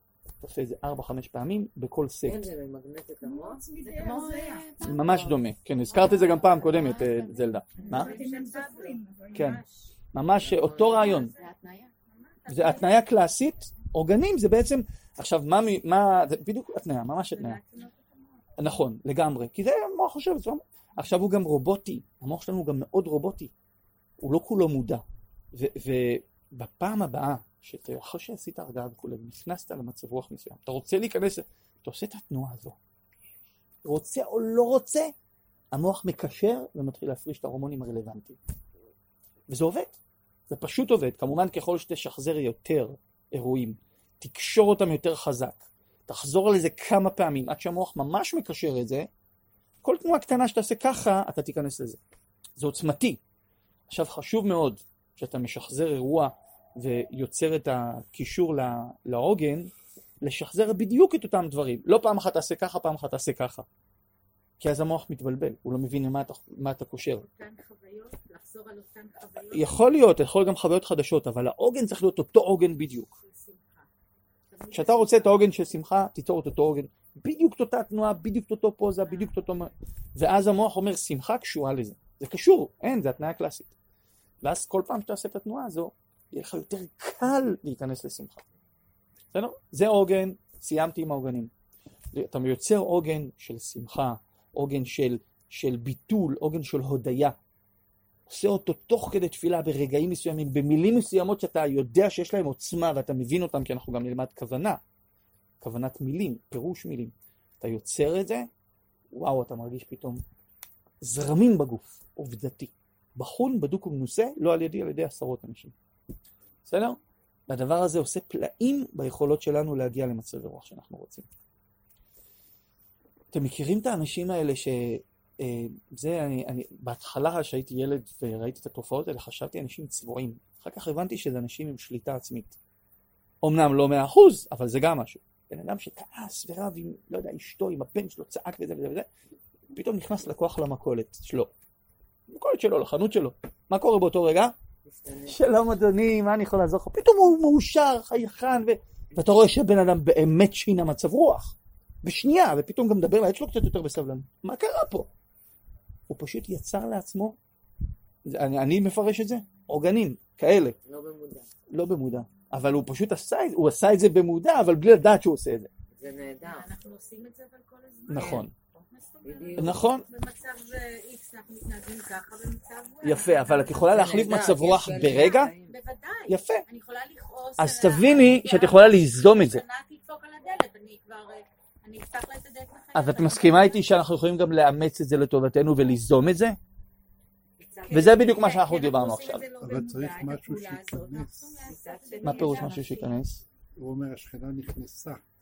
אתה עושה את זה ארבע, חמש פעמים בכל סט. כן, זה ממגנט את המוח. זה כמו זה. ממש דומה. כן, הזכרת את זה גם פעם קודמת, אה, זלדה. מה? כן. ממש. ממש אותו רעיון. זה התניה. זה התניה קלאסית, אורגנים זה בעצם, עכשיו מה, מה, זה בדיוק התניה, ממש התניה. נכון, לגמרי, כי זה המוח חושב, עכשיו הוא גם רובוטי, המוח שלנו הוא גם מאוד רובוטי, הוא לא כולו מודע. ובפעם הבאה, שאתה, אחרי שעשית הרגעה וכולי, נכנסת למצב רוח מסוים, אתה רוצה להיכנס, אתה עושה את התנועה הזו. רוצה או לא רוצה, המוח מקשר ומתחיל להפריש את ההורמונים הרלוונטיים. וזה עובד. זה פשוט עובד. כמובן, ככל שתשחזר יותר אירועים, תקשור אותם יותר חזק, תחזור על זה כמה פעמים עד שהמוח ממש מקשר את זה, כל תנועה קטנה שתעשה ככה, אתה תיכנס לזה. זה עוצמתי. עכשיו, חשוב מאוד שאתה משחזר אירוע ויוצר את הקישור לעוגן, לשחזר בדיוק את אותם דברים. לא פעם אחת תעשה ככה, פעם אחת תעשה ככה. כי אז המוח מתבלבל, הוא לא מבין למה אתה, מה אתה קושר. אותן חוויות, לחזור על אותן חוויות יכול להיות, יכול להיות גם חוויות חדשות, אבל העוגן צריך להיות אותו עוגן בדיוק. כשאתה רוצה את העוגן של שמחה, תיצור את אותו עוגן. בדיוק את אותה תנועה, בדיוק את אותו פוזה, בדיוק את אותו... ואז המוח אומר, שמחה קשורה לזה. זה קשור, אין, זה התנאה קלאסית. ואז כל פעם שאתה עושה את התנועה הזו, יהיה לך יותר קל להיכנס לשמחה. בסדר? זה עוגן, סיימתי עם העוגנים. אתה יוצר עוגן של שמחה, עוגן של, של ביטול, עוגן של הודיה. עושה אותו תוך כדי תפילה ברגעים מסוימים, במילים מסוימות שאתה יודע שיש להם עוצמה ואתה מבין אותם, כי אנחנו גם נלמד כוונה, כוונת מילים, פירוש מילים. אתה יוצר את זה, וואו, אתה מרגיש פתאום זרמים בגוף, עובדתי. בחון, בדוק ומנוסה, לא על ידי, על ידי עשרות אנשים. בסדר? והדבר הזה עושה פלאים ביכולות שלנו להגיע למצבי רוח שאנחנו רוצים. אתם מכירים את האנשים האלה ש... אה, זה, אני, אני, בהתחלה כשהייתי ילד וראיתי את התופעות האלה, חשבתי אנשים צבועים. אחר כך הבנתי שזה אנשים עם שליטה עצמית. אמנם לא מאה אחוז, אבל זה גם משהו. בן אדם שכעס ורב עם, לא יודע, אשתו, עם הבן שלו, צעק וזה וזה וזה, פתאום נכנס לקוח למכולת שלו. למכולת שלו, לחנות שלו. מה קורה באותו רגע? שלום אדוני, מה אני יכול לעזור לך? פתאום הוא מאושר, חייכן, ו... ואתה רואה שהבן אדם באמת שינה מצב רוח. בשנייה, ופתאום גם מדבר לעד שלו קצת יותר בסבלנות. מה קרה פה? הוא פשוט יצר לעצמו, אני, אני מפרש את זה, עוגנים, כאלה, לא במודע. לא במודע. אבל הוא פשוט עשה את זה, הוא עשה את זה במודע, אבל בלי לדעת שהוא עושה את זה. זה נהדר. אנחנו עושים את זה אבל כל הזמן. נכון. נכון, במצב אה, X אנחנו מתנהגים ככה, במצב Y. יפה, אבל את יכולה זה להחליף מצב רוח ברגע? בוודאי. יפה. אני יכולה לכעוס. אז תביני שאת יכולה ליזום את זה. אה. אז את מסכימה איתי שאנחנו יכולים גם לאמץ את זה לטובתנו וליזום את זה? וזה בדיוק מה שאנחנו כן, דיברנו עושים את עכשיו. לא אבל צריך משהו שייכנס. מה פירוש משהו. שייכנס? הוא אומר, השכנה נכנסה.